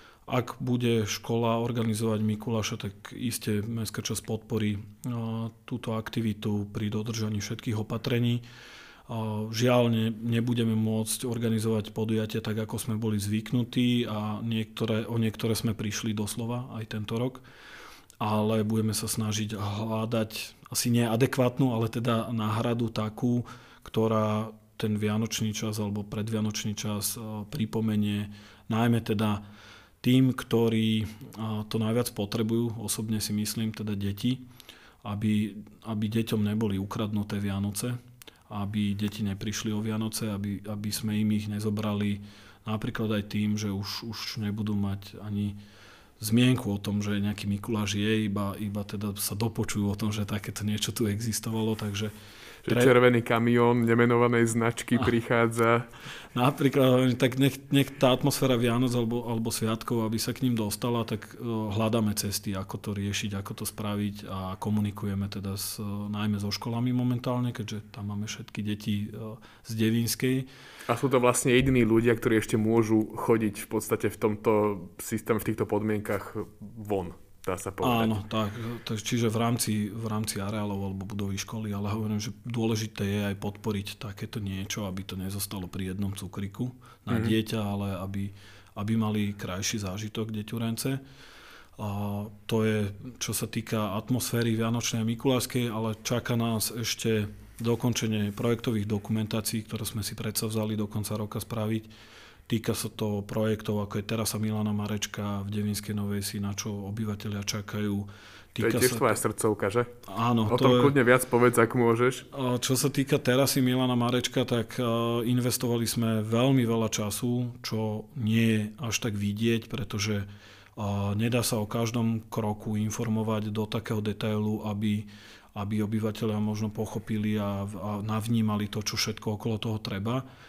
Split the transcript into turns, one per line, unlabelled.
Ak bude škola organizovať Mikuláša, tak iste Mestská časť podporí túto aktivitu pri dodržaní všetkých opatrení. Žiaľ, ne, nebudeme môcť organizovať podujatia tak, ako sme boli zvyknutí a niektoré, o niektoré sme prišli doslova aj tento rok ale budeme sa snažiť hľadať asi nie adekvátnu, ale teda náhradu takú, ktorá ten vianočný čas alebo predvianočný čas e, pripomenie najmä teda tým, ktorí e, to najviac potrebujú, osobne si myslím, teda deti, aby, aby deťom neboli ukradnuté Vianoce, aby deti neprišli o Vianoce, aby, aby sme im ich nezobrali napríklad aj tým, že už, už nebudú mať ani zmienku o tom, že nejaký Mikuláš je, iba, iba teda sa dopočujú o tom, že takéto niečo tu existovalo, takže
že červený kamión nemenovanej značky a, prichádza.
Napríklad, tak nech, nech tá atmosféra Vianoc alebo, alebo Sviatkov, aby sa k ním dostala, tak uh, hľadáme cesty, ako to riešiť, ako to spraviť a komunikujeme teda s, uh, najmä so školami momentálne, keďže tam máme všetky deti uh, z Devinskej.
A sú to vlastne jediní ľudia, ktorí ešte môžu chodiť v podstate v tomto systéme, v týchto podmienkach von dá sa povedať.
Áno, tak, čiže v rámci, v rámci areálov alebo budovy školy, ale hovorím, že dôležité je aj podporiť takéto niečo, aby to nezostalo pri jednom cukriku na mm-hmm. dieťa, ale aby, aby mali krajší zážitok deťurence. A to je, čo sa týka atmosféry Vianočnej a Mikulášskej, ale čaká nás ešte dokončenie projektových dokumentácií, ktoré sme si predsa vzali do konca roka spraviť Týka sa to projektov, ako je terasa Milana Marečka v Devinskej Novej Si, na čo obyvateľia čakajú.
Týka to je tiež sa... tvoja srdcovka, že?
Áno.
O tom je... kľudne viac povedz, ak môžeš.
Čo sa týka terasy Milana Marečka, tak investovali sme veľmi veľa času, čo nie je až tak vidieť, pretože nedá sa o každom kroku informovať do takého detailu, aby, aby obyvateľia možno pochopili a, a navnímali to, čo všetko okolo toho treba